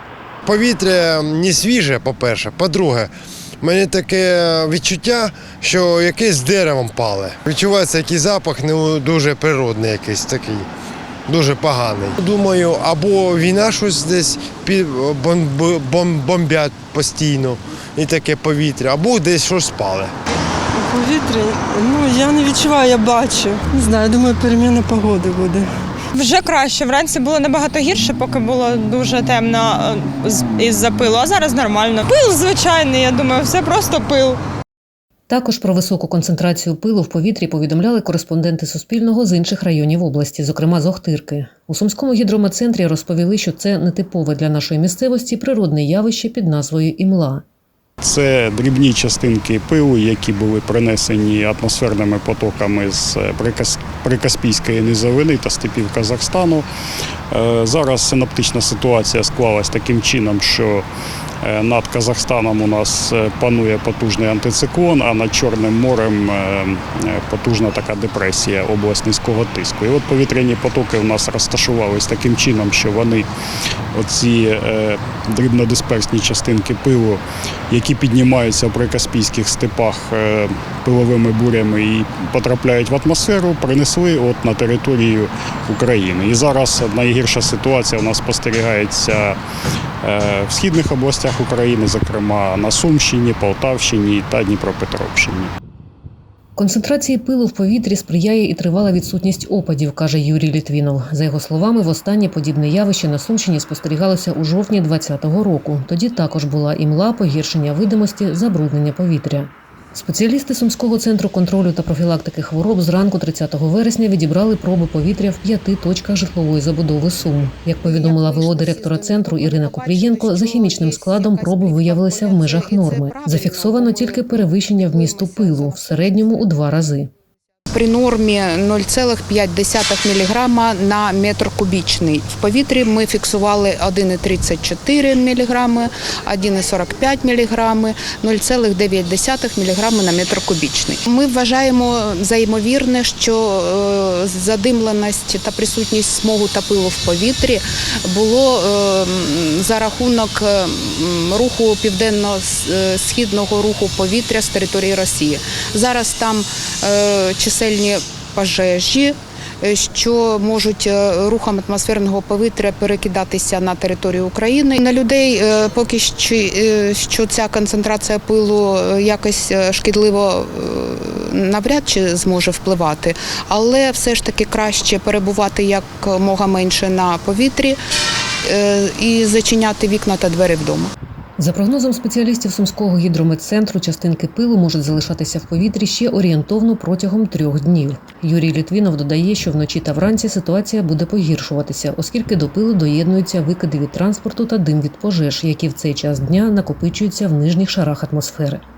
Повітря не свіже, по-перше. По-друге, в мене таке відчуття, що якесь деревом пале. Відчувається якийсь запах не дуже природний, якийсь такий, дуже поганий. Думаю, або війна щось десь бомбять постійно і таке повітря, або десь щось спале. Повітря, ну я не відчуваю, я бачу. Не знаю, думаю, переміна погоди буде. Вже краще. Вранці було набагато гірше, поки було дуже темно е, із-за пилу, а зараз нормально. Пил звичайний, я думаю, все просто пил. Також про високу концентрацію пилу в повітрі повідомляли кореспонденти Суспільного з інших районів області, зокрема з Охтирки. У Сумському гідрометцентрі розповіли, що це нетипове для нашої місцевості природне явище під назвою імла. Це дрібні частинки пилу, які були принесені атмосферними потоками з Прикаспійської низовини та степів Казахстану. Е, Зараз синаптична ситуація склалась таким чином, що е, над Казахстаном у нас е, панує потужний антициклон, а над Чорним морем потужна така депресія область низького тиску. І от повітряні потоки у нас розташувались таким чином, що вони оці дрібнодисперсні частинки пилу, які піднімаються в прикаспійських степах пиловими бурями і потрапляють в атмосферу, принесли от на територію України. І зараз найгірша ситуація у нас спостерігається е, в східних областях України, зокрема на Сумщині, Полтавщині та Дніпропетровщині. Концентрації пилу в повітрі сприяє і тривала відсутність опадів, каже Юрій Літвінов. За його словами, востаннє подібне явище на Сумщині спостерігалося у жовтні 2020 року. Тоді також була імла, погіршення видимості, забруднення повітря. Спеціалісти Сумського центру контролю та профілактики хвороб зранку 30 вересня відібрали проби повітря в п'яти точках житлової забудови Сум. Як повідомила ВО директора центру Ірина Купрієнко, за хімічним складом проби виявилися в межах норми. Зафіксовано тільки перевищення вмісту пилу в середньому у два рази. При нормі 0,5 мг на метр кубічний. В повітрі ми фіксували 1,34 мг, 1,45 мг, 0,9 мг на метр кубічний. Ми вважаємо за ймовірне, що е, задимленість та присутність смогу та пилу в повітрі було е, за рахунок е, руху південно-східного руху повітря з території Росії. Зараз там е, чисельні пожежі. е, Що можуть е, рухом атмосферного повітря перекидатися на територію України на людей, е, поки що, ця концентрація пилу якось шкідливо навряд чи зможе впливати, але все ж таки краще перебувати якомога менше на повітрі і зачиняти вікна та двері вдома. За прогнозом спеціалістів Сумського гідрометцентру, частинки пилу можуть залишатися в повітрі ще орієнтовно протягом трьох днів. Юрій Літвінов додає, що вночі та вранці ситуація буде погіршуватися, оскільки до пилу доєднуються викиди від транспорту та дим від пожеж, які в цей час дня накопичуються в нижніх шарах атмосфери.